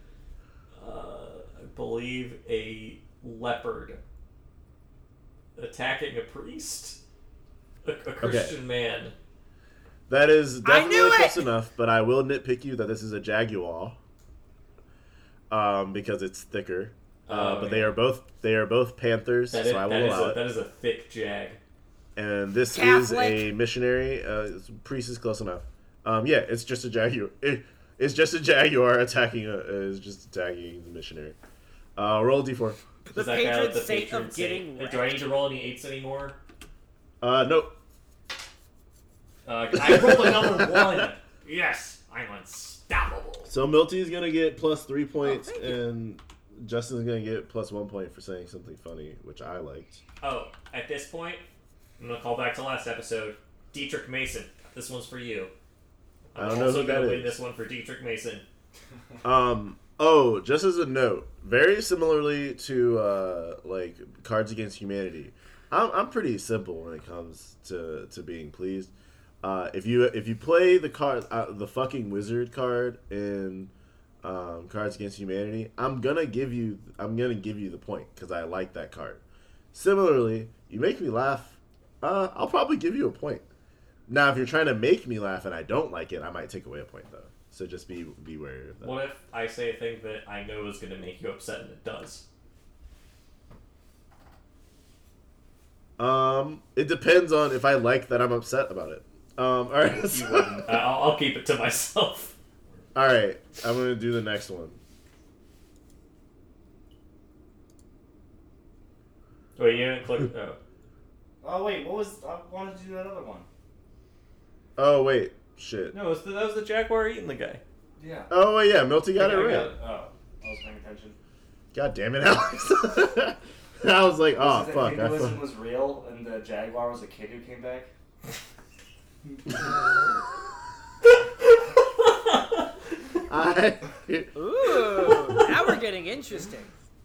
uh, I believe, a leopard attacking a priest, a, a Christian man. that is definitely knew close it! enough, but I will nitpick you that this is a jaguar, um, because it's thicker. Uh, but they are both they are both panthers, Um, That so is- I that will is allow a, it. that is a thick jag. and this is a Catholic. missionary. Uh, it's- priest is close enough. Um, yeah, it's just a jaguar. It, it's just a jaguar attacking. A, is just attacking the missionary. Uh, roll d d4. The Does that count patron as the saint patron of getting saint? Do I need to roll any eights anymore? Uh, nope. Uh, I rolled another one. Yes, I'm unstoppable. So Milty is gonna get plus three points, Oh, thank you. and Justin's gonna get plus one point for saying something funny, which I liked. Oh, at this point, I'm gonna call back to last episode. Dietrich Mason, this one's for you. I'm I don't know also who gonna that win is. this one for Dietrich Mason. Um. Oh, just as a note, very similarly to uh, like Cards Against Humanity, I'm, I'm pretty simple when it comes to, to being pleased. Uh, if you if you play the card uh, the fucking wizard card in um, Cards Against Humanity, I'm gonna give you I'm gonna give you the point because I like that card. Similarly, you make me laugh, uh, I'll probably give you a point. Now, if you're trying to make me laugh and I don't like it, I might take away a point though. So just be be wary of that. What if I say a thing that I know is gonna make you upset and it does? Um, it depends on if I like that I'm upset about it. Um, all right, You so- wouldn't. I- Uh, I'll, I'll keep it to myself. all right. I'm gonna do the next one. Wait, you didn't click. Oh. Oh wait, what was? I wanted to do that other one. Oh wait, shit. No, it's the, that was the Jaguar eating the guy. Yeah. Oh wait, yeah, Milty got it I right. got Oh, I was paying attention. God damn it, Alex. I was like, oh This is that fuck. I Hinduism fuck. was real, and the jaguar was a kid who came back. I, Ooh, now we're getting interesting.